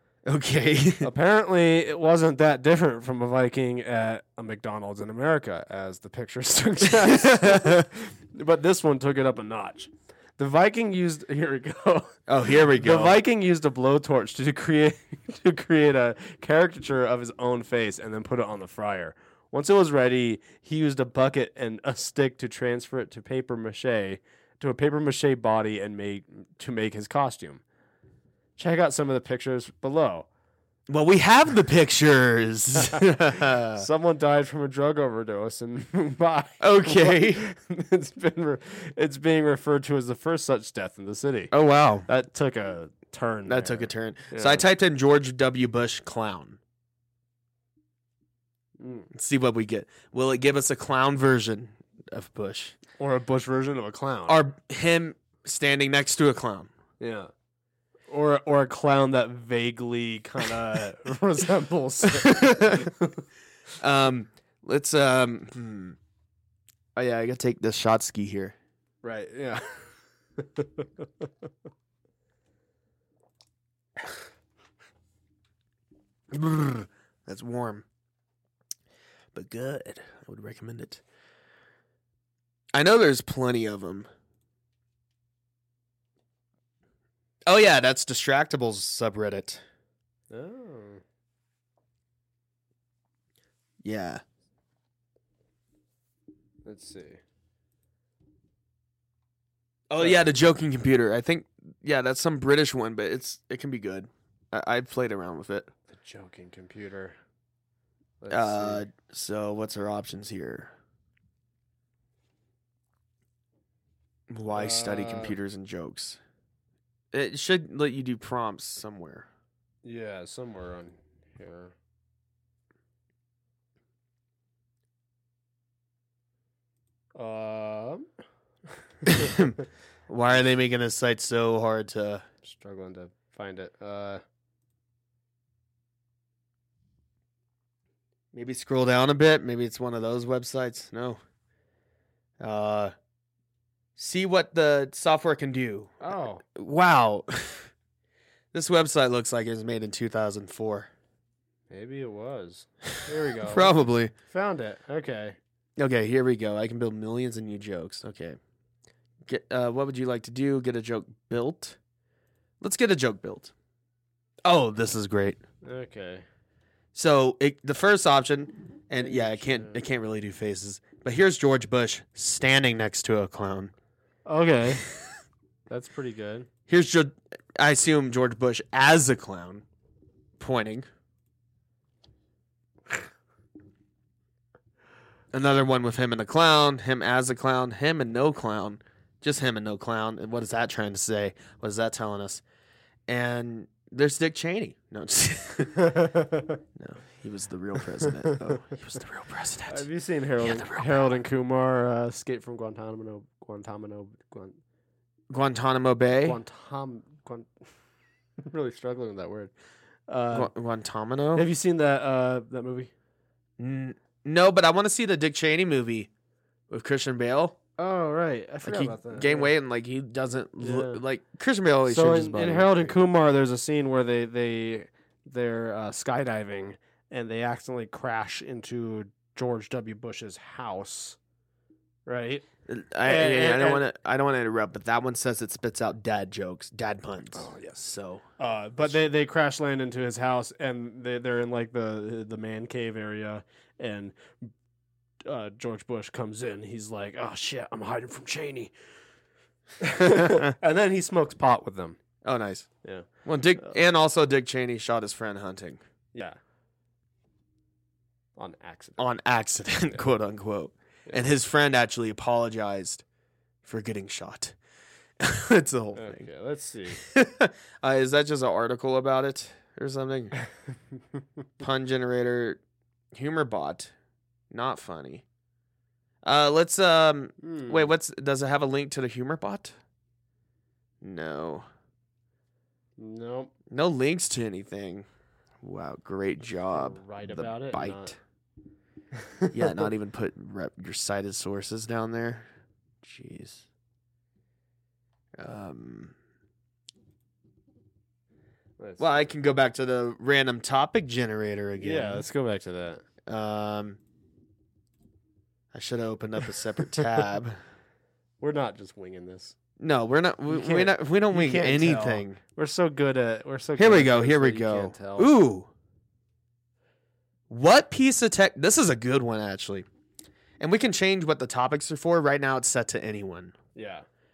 okay, Apparently, it wasn't that different from a Viking at a McDonald's in America, as the picture suggests. but this one took it up a notch. The Viking used here we go. oh here we The go. Viking used a blowtorch to create to create a caricature of his own face and then put it on the fryer. Once it was ready, he used a bucket and a stick to transfer it to paper mache to a paper mache body and make to make his costume. Check out some of the pictures below. well, we have the pictures. Someone died from a drug overdose in Mumbai. okay. it's been re- it's being referred to as the first such death in the city. Oh wow, That took a turn. that there. took a turn. So I Yeah. typed in George W. Bush clown. Mm. Let's see what we get. Will it give us a clown version of Bush or a Bush version of a clown. or him standing next to a clown? Yeah. Or or a clown that vaguely kind of resembles. um, let's um. hmm. Oh yeah, I gotta take the shot ski here. right. Yeah. Brr, that's warm, but good. I would recommend it. I know there's plenty of them. Oh yeah, that's Distractables subreddit. oh. Yeah, Let's see. Oh Right. yeah, the joking computer. I think yeah, that's some British one, but it's it can be good. I, I played around with it. The joking computer. Let's Uh, so what's our options here? Why study Uh, computers and jokes? It should let you do prompts somewhere. see. Yeah, somewhere on here. Um, Why are they making this site so hard to? struggling to find it. Uh, Maybe scroll down a bit. Maybe it's one of those websites. No. Uh, see what the software can do. Oh, Wow. this website looks like it was made in 2004. maybe it was. Here we go. Probably. Found it. Okay. Okay, here we go. I can build millions of new jokes. Okay. Get uh what would you like to do? Get a joke built? Let's get a joke built. Oh, this is great. Okay. So, it, the first option and yeah, I can't I can't really do faces. But here's George Bush standing next to a clown. Okay. That's pretty good. Here's jo- I assume George Bush as a clown pointing. Another one with him and a clown, him as a clown, him and no clown, just him and no clown. And what is that trying to say? What is that telling us? And there's Dick Cheney. No, just- Have no, he was the real president. Oh, he was the real president. you seen Harold, Yeah, the real Harold and Kumar uh, escape from Guantanamo? Guantanamo? Guan, Guantanamo Bay, Guantanamo? Guan, I'm really struggling with that word. Uh, Gu- Guantanamo. Have you seen that uh, that movie? N- no, but I want to see the Dick Cheney movie with Christian Bale. Oh right, I Like forgot he about that. gained yeah. weight and like he doesn't look Yeah. like Christian Bale. always So changes in, body in Harold and Kumar, there's a scene where they they they're uh, skydiving and they accidentally crash into George W. Bush's house, right? Uh, I, and- yeah, I don't and- want to. I don't want to interrupt, but that one says it spits out dad jokes, dad puns. Oh, yes. So Uh, but they, they crash land into his house and they they're in like the the man cave area and uh, George Bush comes in. He's like, "Oh shit, I'm hiding from Cheney," and then he smokes pot with them. oh, nice. Yeah. Well, Dick Uh, and also Dick Cheney shot his friend hunting Yeah, on accident. on accident, Yeah. quote unquote, Yeah. and his friend actually apologized for getting shot. it's the whole Okay, let's see. thing. uh, is that just an article about it or something? pun generator humor bot not funny uh let's um Hmm. wait what's does it have a link to the humor bot no Nope. no links to anything wow great job right about it, bite not- yeah not e- even put rep- your cited sources down there jeez um Let's- well i can go back to the random topic generator again yeah, let's go back to that. Um, I should have opened up a separate tab. We're not just winging this. No, we're not. We, You we're can't- not. We don't you wing can't anything. We're so good at we're so. Here good we at go. this Here we that you go. can't tell. Ooh, what piece of tech? This is a good one actually, and we can change what the topics are for. Right now, it's set to anyone. Yeah.